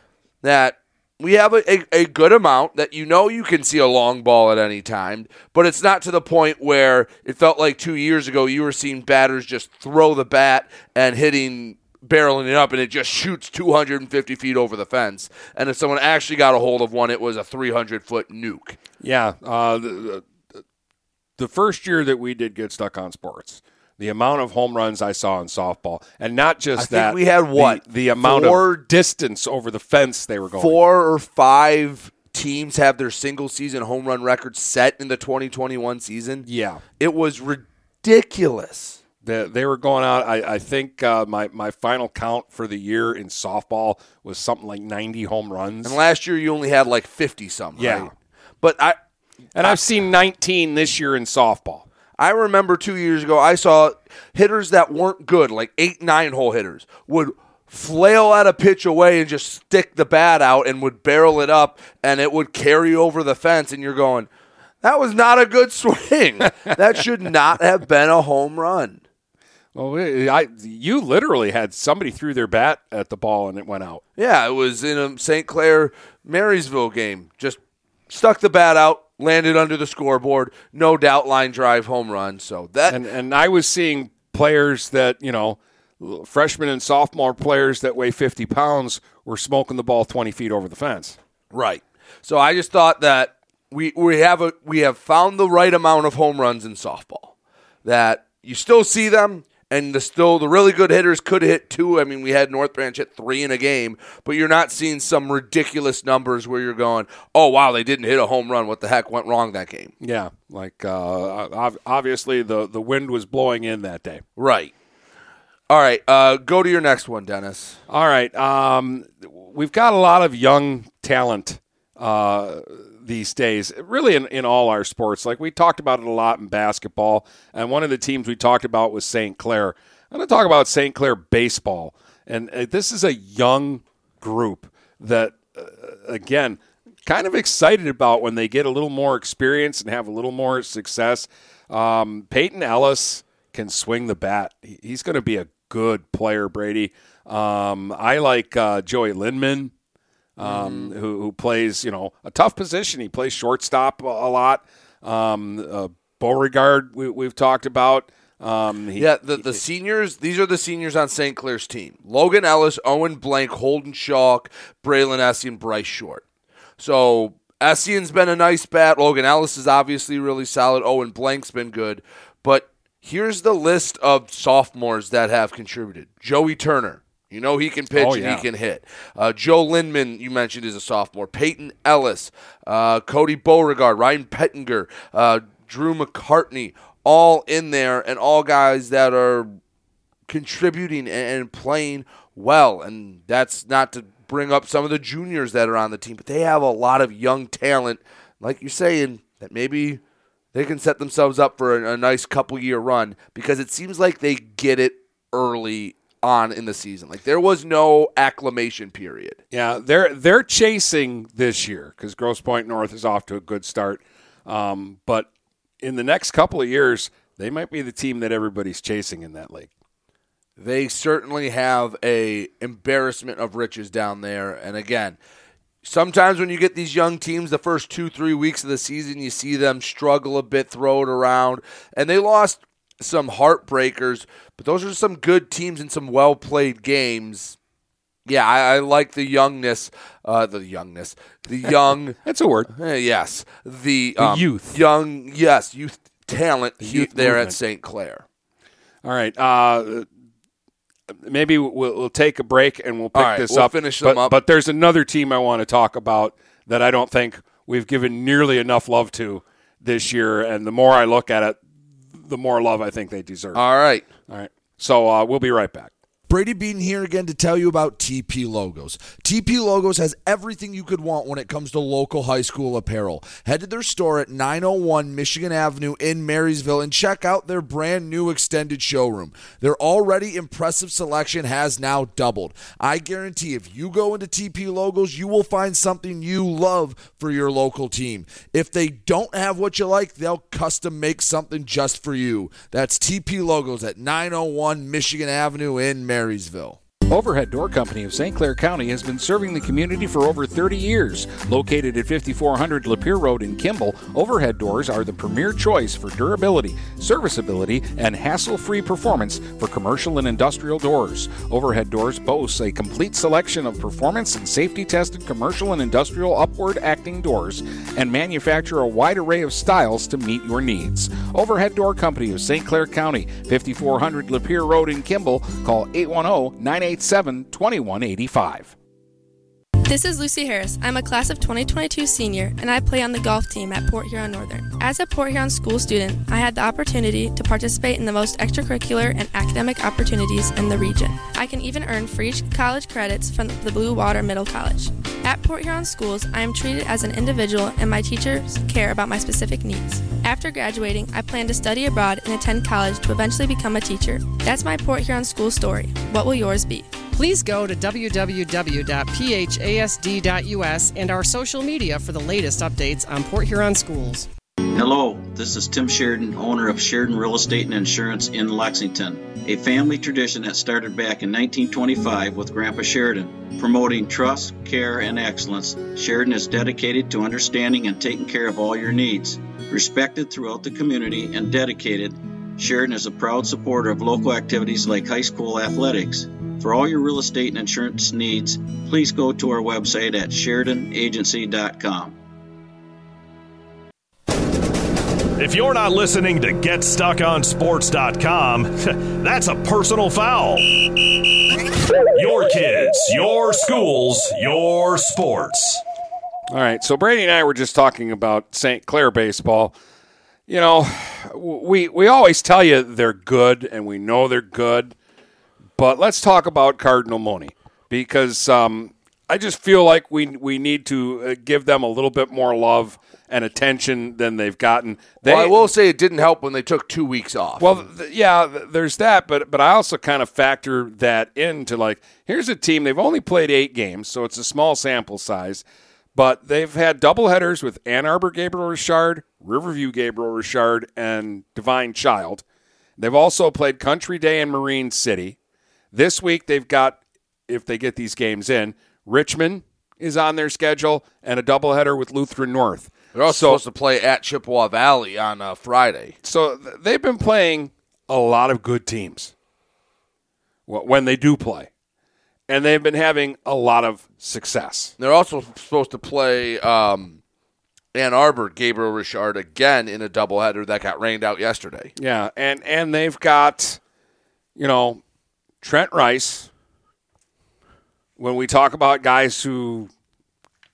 That we have a, a, a, good amount that you know you can see a long ball at any time, but it's not to the point where it felt like two years ago you were seeing batters just throw the bat and hitting barreling it up and it just shoots 250 feet over the fence. And if someone actually got a hold of one, it was a 300 foot nuke. Yeah. Uh, the, the first year that we did Get Stuck on Sports, the amount of home runs I saw in softball, and not just I that. we had what the, the amount four, of distance over the fence they were going. Four or five teams have their single season home run record set in the 2021 season. Yeah, it was ridiculous. The, they were going out. I, I think uh, my my final count for the year in softball was something like 90 home runs. And last year you only had like 50 something. Yeah, right? but I and I've seen 19 this year in softball. I remember two years ago, I saw hitters that weren't good, like eight, nine hole hitters, would flail at a pitch away and just stick the bat out and would barrel it up and it would carry over the fence. And you're going, that was not a good swing. that should not have been a home run. Well, I you literally had somebody threw their bat at the ball and it went out. Yeah, it was in a St. Clair Marysville game. Just stuck the bat out, landed under the scoreboard. No doubt line drive home run. So that and and I was seeing players that you know freshmen and sophomore players that weigh 50 pounds were smoking the ball 20 feet over the fence. Right. So I just thought that we we have a we have found the right amount of home runs in softball. That you still see them and the still the really good hitters could hit two. I mean, we had North Branch hit three in a game, but you're not seeing some ridiculous numbers where you're going, "Oh wow, they didn't hit a home run. What the heck went wrong that game?" Yeah, like uh, obviously the the wind was blowing in that day. Right. All right, uh, go to your next one, Dennis. All right, um, we've got a lot of young talent. Uh, these days, really in, in all our sports. Like we talked about it a lot in basketball, and one of the teams we talked about was St. Clair. I'm going to talk about St. Clair baseball, and uh, this is a young group that, uh, again, kind of excited about when they get a little more experience and have a little more success. Um, Peyton Ellis can swing the bat. He's going to be a good player, Brady. Um, I like uh, Joey Lindman um, mm. who, who plays you know a tough position. He plays shortstop a, a lot. Um, uh, Beauregard, we, we've talked about. Um, he, yeah, the, the seniors, these are the seniors on St. Clair's team Logan Ellis, Owen Blank, Holden Schalk, Braylon Essien, Bryce Short. So Essien's been a nice bat. Logan Ellis is obviously really solid. Owen Blank's been good. But here's the list of sophomores that have contributed Joey Turner, you know he can pitch oh, yeah. and he can hit. Uh, Joe Lindman, you mentioned, is a sophomore. Peyton Ellis, uh, Cody Beauregard, Ryan Pettinger, uh, Drew McCartney, all in there, and all guys that are contributing and playing well. And that's not to bring up some of the juniors that are on the team, but they have a lot of young talent, like you're saying, that maybe they can set themselves up for a, a nice couple year run because it seems like they get it early on in the season. Like there was no acclimation period. Yeah, they're they're chasing this year because Grosse Pointe North is off to a good start. Um, but in the next couple of years, they might be the team that everybody's chasing in that league. They certainly have a embarrassment of riches down there. And again, sometimes when you get these young teams, the first two three weeks of the season, you see them struggle a bit, throw it around, and they lost some heartbreakers, but those are some good teams and some well played games. Yeah, I, I, like the youngness, uh, the youngness, the young. That's a word. Uh, yes, the, the um, youth, young. Yes, youth talent the youth there movement. at St. Clair. All right. Uh, maybe we'll, we'll, take a break and we'll pick right, this we'll up. Finish but, them up. But there's another team I want to talk about that I don't think we've given nearly enough love to this year. And the more I look at it, the more love I think they deserve. All right. All right. So uh, we'll be right back. Brady Beaton here again to tell you about TP Logos. TP Logos has everything you could want when it comes to local high school apparel. Head to their store at 901 Michigan Avenue in Marysville and check out their brand new extended showroom. Their already impressive selection has now doubled. I guarantee if you go into TP Logos, you will find something you love for your local team. If they don't have what you like, they'll custom make something just for you. That's TP Logos at 901 Michigan Avenue in Marysville. Marysville. Overhead Door Company of St. Clair County has been serving the community for over 30 years. Located at 5400 Lapeer Road in Kimball, Overhead Doors are the premier choice for durability, serviceability, and hassle free performance for commercial and industrial doors. Overhead Doors boasts a complete selection of performance and safety tested commercial and industrial upward acting doors and manufacture a wide array of styles to meet your needs. Overhead Door Company of St. Clair County, 5400 Lapeer Road in Kimball. Call 810 987 2185. This is Lucy Harris. I'm a class of 2022 senior and I play on the golf team at Port Huron Northern. As a Port Huron school student, I had the opportunity to participate in the most extracurricular and academic opportunities in the region. I can even earn free college credits from the Blue Water Middle College. At Port Huron schools, I am treated as an individual and my teachers care about my specific needs. After graduating, I plan to study abroad and attend college to eventually become a teacher. That's my Port Huron school story. What will yours be? Please go to www.phasd.us and our social media for the latest updates on Port Huron schools. Hello, this is Tim Sheridan, owner of Sheridan Real Estate and Insurance in Lexington, a family tradition that started back in 1925 with Grandpa Sheridan. Promoting trust, care, and excellence, Sheridan is dedicated to understanding and taking care of all your needs. Respected throughout the community and dedicated, Sheridan is a proud supporter of local activities like high school athletics. For all your real estate and insurance needs, please go to our website at SheridanAgency.com. If you're not listening to GetStuckOnSports.com, that's a personal foul. Your kids, your schools, your sports. All right, so Brady and I were just talking about St. Clair baseball. You know, we we always tell you they're good, and we know they're good. But let's talk about Cardinal Mooney because um, I just feel like we we need to uh, give them a little bit more love and attention than they've gotten. They, well, I will say it didn't help when they took two weeks off. Well, th- yeah, th- there's that, but but I also kind of factor that into like here's a team they've only played eight games, so it's a small sample size, but they've had doubleheaders with Ann Arbor Gabriel Richard, Riverview Gabriel Richard, and Divine Child. They've also played Country Day and Marine City. This week they've got, if they get these games in, Richmond is on their schedule and a doubleheader with Lutheran North. They're also so, supposed to play at Chippewa Valley on uh, Friday. So th- they've been playing a lot of good teams when they do play. And they've been having a lot of success. They're also supposed to play um, Ann Arbor, Gabriel Richard again in a doubleheader that got rained out yesterday. Yeah, and and they've got, you know, Trent Rice, when we talk about guys who